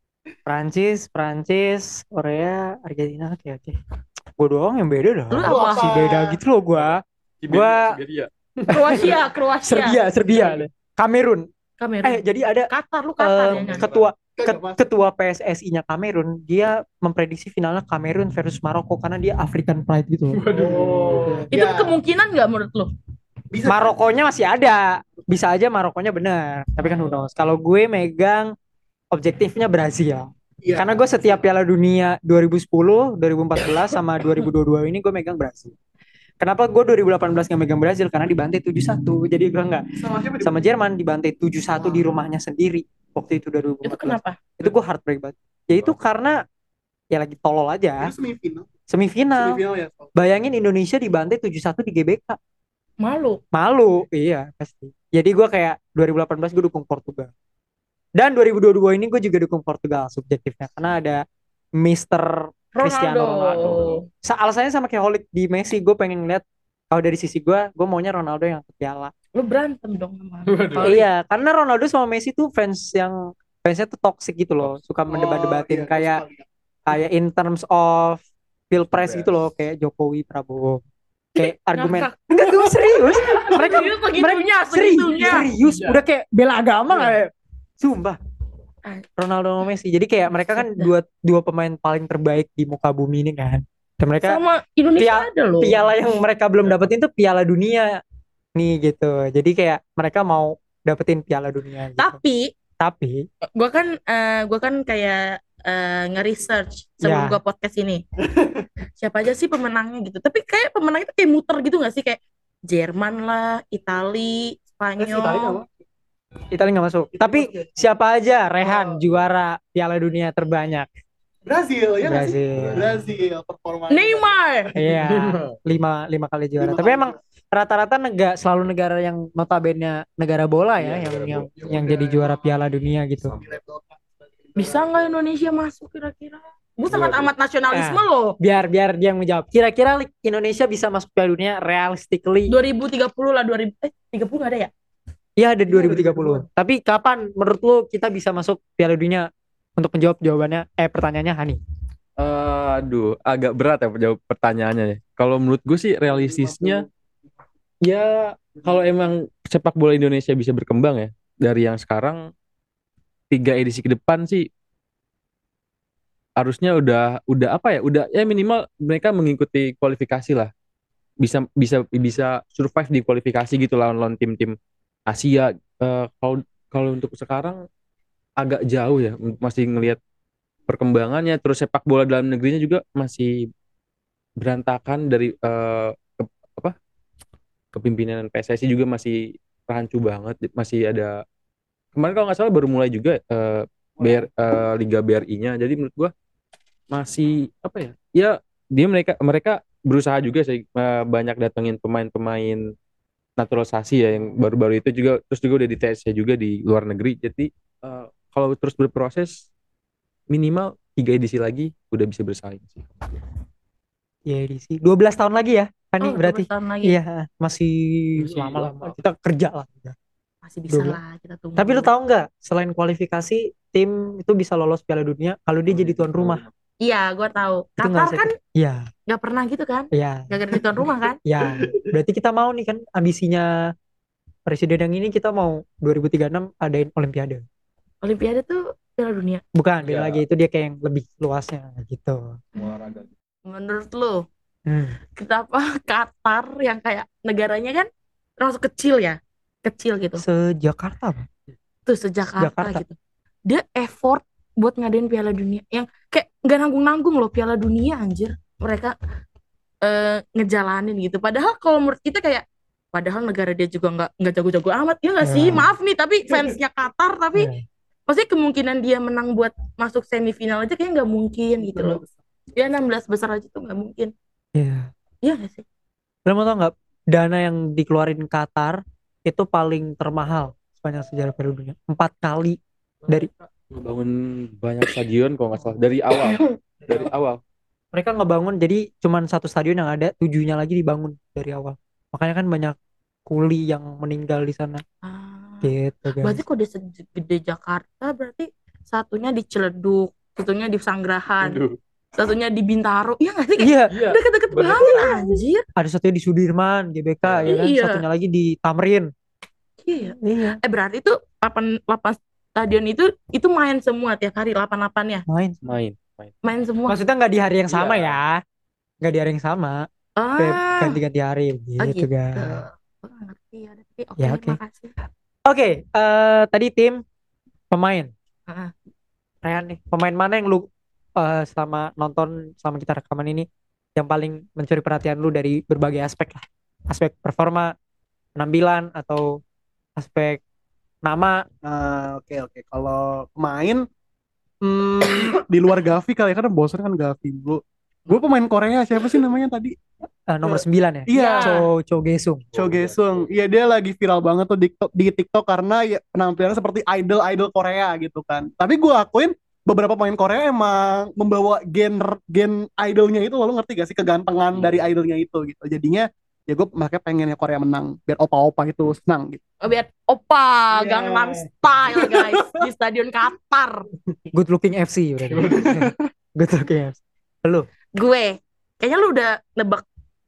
Prancis, Prancis, Korea, Argentina, oke oke. Gue doang yang beda dah. Lu apa? Si beda gitu loh gua. Gua- Siberia. Kroasia, Kroasia. Serbia, Serbia. Kamerun. Kamerun. Eh jadi ada Qatar lu Qatar em, ya kan? ketua ketua PSSI-nya Kamerun, dia memprediksi finalnya Kamerun versus Maroko karena dia African Pride gitu. Oh, Itu ya, kemungkinan nggak menurut lu? bisa. Marokonya masih ada, bisa aja Marokonya benar. Tapi kan who knows. Kalau gue megang objektifnya Brazil. Iya. Karena gue setiap Piala Dunia 2010, 2014 sama 2022 ini gue megang Brazil. Kenapa gue 2018 gak megang Brazil? Karena dibantai 7-1. Jadi gue nggak sama sama Jerman dibantai 7-1 di rumahnya sendiri waktu itu 2014. Itu kenapa? Itu gue heartbreak banget. Ya itu karena ya lagi tolol aja. Itu semifinal. Semifinal. Semifinal ya. Bayangin Indonesia dibantai 7-1 di GBK. Malu. Malu, iya pasti. Jadi gue kayak 2018 gue dukung Portugal. Dan 2022 ini gue juga dukung Portugal subjektifnya karena ada Mr. Cristiano Ronaldo. Sa- Alasannya sama kayak Holik di Messi, gue pengen lihat kalau dari sisi gue, gue maunya Ronaldo yang ke piala. Lu berantem dong sama. Iya, karena Ronaldo sama Messi tuh fans yang fansnya tuh toxic gitu loh, suka mendebat-debatin Oh, iya, kayak kayak in terms of pilpres gitu loh, kayak Jokowi Prabowo. Kayak argumen. Enggak gue serius. Mereka Serius segitunya, serius, serius. Iya. Udah kayak bela agama Iya. kayak. Sumpah. Ah. Ronaldo sama Messi. Jadi kayak mereka kan dua dua pemain paling terbaik di muka bumi ini kan. Dan mereka Sama Indonesia Pia- ada loh. piala yang mereka belum dapetin tuh piala dunia nih gitu. Jadi kayak mereka mau dapetin piala dunia gitu. Tapi Tapi gua kan eh, gua kan kayak eh, nge-research sebelum Ya. gua podcast ini. Siapa aja sih pemenangnya gitu. Tapi kayak pemenangnya tuh kayak muter gitu gak sih kayak Jerman lah, Itali, Itali Spanyol. mau. Italia nggak masuk. Itu Tapi oke. siapa aja Rehan Oh. juara piala dunia terbanyak. Brazil ya? Brazil. Brazil performa. Neymar. Iya, lima lima kali juara. Lima Tapi kali emang rata-rata negara selalu negara yang notabene negara bola ya, Iya, yang yang bola. yang jadi juara Piala Dunia gitu. Bisa nggak Indonesia masuk kira-kira? Gue sangat Waduh. amat nasionalisme Nah. loh. Biar biar dia yang menjawab. Kira-kira Indonesia bisa masuk Piala Dunia realistically? 2030 lah 2000 eh 30 nggak ada ya? Iya ada Iya, 2030. Tapi kapan menurut lu kita bisa masuk Piala Dunia? Untuk menjawab jawabannya, eh pertanyaannya Hani. Eh, aduh, agak berat ya jawab pertanyaannya ya. Kalau menurut gue sih realistisnya ya kalau emang sepak bola Indonesia bisa berkembang ya dari yang sekarang tiga edisi ke depan sih harusnya udah udah apa ya udah ya minimal mereka mengikuti kualifikasi lah. Bisa bisa bisa survive di kualifikasi gitu lawan lawan tim-tim Asia. Eh, kalau kalau untuk sekarang agak jauh ya masih ngelihat perkembangannya. Terus sepak bola dalam negerinya juga masih berantakan dari apa kepimpinan PSSI juga masih rancu banget masih ada kemarin kalau nggak salah baru mulai juga eh, BR, eh, Liga BRI-nya jadi menurut gua masih apa ya ya dia mereka mereka berusaha juga sih eh, banyak datengin pemain-pemain naturalisasi ya yang baru-baru itu juga terus juga udah di tes juga di luar negeri. Jadi eh, kalau terus berproses minimal tiga edisi lagi udah bisa bersaing sih. Ya edisi. 12 tahun lagi ya, Hani Oh, berarti. 12 tahun lagi. Iya, masih Masih lama-lama. lama. Kita kerja lah. Masih bisa 12. lah kita tunggu. Tapi lu tahu nggak, selain kualifikasi, tim itu bisa lolos Piala Dunia kalau dia jadi tuan rumah. Iya, gue tahu. Itu nggak Qatar kan Iya, nggak pernah gitu kan? iya, Gak jadi tuan rumah kan? iya. Berarti kita mau nih kan ambisinya presiden yang ini kita mau 2036 adain Olimpiade. Olimpiade tuh Piala Dunia. Bukan, beda Iya. lagi itu dia kayak yang lebih luasnya gitu. Olahraga. Menurut lu, Hmm. kenapa Qatar yang kayak negaranya kan termasuk kecil ya? Kecil gitu. Se-Jakarta. Tuh sejakarta Jakarta. gitu. Dia effort buat ngadain Piala Dunia yang kayak nggak nanggung-nanggung loh Piala Dunia anjir. Mereka eh, ngejalanin gitu. Padahal kalau menurut kita kayak padahal negara dia juga nggak nggak jago-jago amat ya nggak sih? Ya. Maaf nih tapi fansnya Qatar tapi Iya. maksudnya kemungkinan dia menang buat masuk semifinal aja kayak nggak mungkin gitu loh. Ya 16 besar aja tuh nggak mungkin. Iya. Iya nggak sih? Lo mau tau nggak dana yang dikeluarin Qatar itu paling termahal sepanjang sejarah Piala Dunia. Empat kali dari Bangun banyak stadion kalau nggak salah dari awal. dari awal. mereka ngebangun jadi cuman satu stadion yang ada tujuhnya lagi dibangun dari awal. Makanya kan banyak kuli yang meninggal di sana Ah, gitu guys. berarti kok segede Jakarta berarti satunya di Ciledug, satunya di Sanggrahan, Aduh. Satunya di Bintaro. Iya nggak sih? Kayak Iya, Iya. deket-deket banget anjir. ada satunya di Sudirman, GBK ya kan, Iya. satunya lagi di Tamrin. Iya. Iya, Eh berarti tuh lapan lapan stadion itu itu main semua tiap hari lapan lapannya main. Main. Main. main semua. Maksudnya nggak di hari yang sama Iya. ya. Nggak di hari yang sama, Ah, ganti-ganti hari oh gitu, gitu. ngerti ya. Tapi oke, Ya, oke. makasih. Oke, eh tadi tim pemain. Ah. Rehan nih, pemain mana yang lu eh, selama nonton selama kita rekaman ini yang paling mencuri perhatian lu dari berbagai aspek lah. Aspek performa, penampilan atau aspek nama. Nah, oke oke. Kalau pemain hmm, di luar Gavi kali ya karena bosan kan Gavi dulu. Gue pemain Korea siapa sih namanya tadi? eh, nomor 9 ya. Iya. Cho Cho Gesung. Cho Gesung. Iya dia lagi viral banget tuh di TikTok, di TikTok karena ya penampilannya seperti idol-idol Korea gitu kan. Tapi gue akuin beberapa pemain Korea emang membawa gen gen idolnya itu lo ngerti gak sih kegantengan dari idolnya itu gitu. Jadinya ya gue makanya pengennya Korea menang biar opa-opa itu senang gitu. Oh, biar opa Yeah. Gangnam Style guys di Stadion Qatar. Good looking FC berarti. Good looking FC. Gue kayaknya lu udah nebak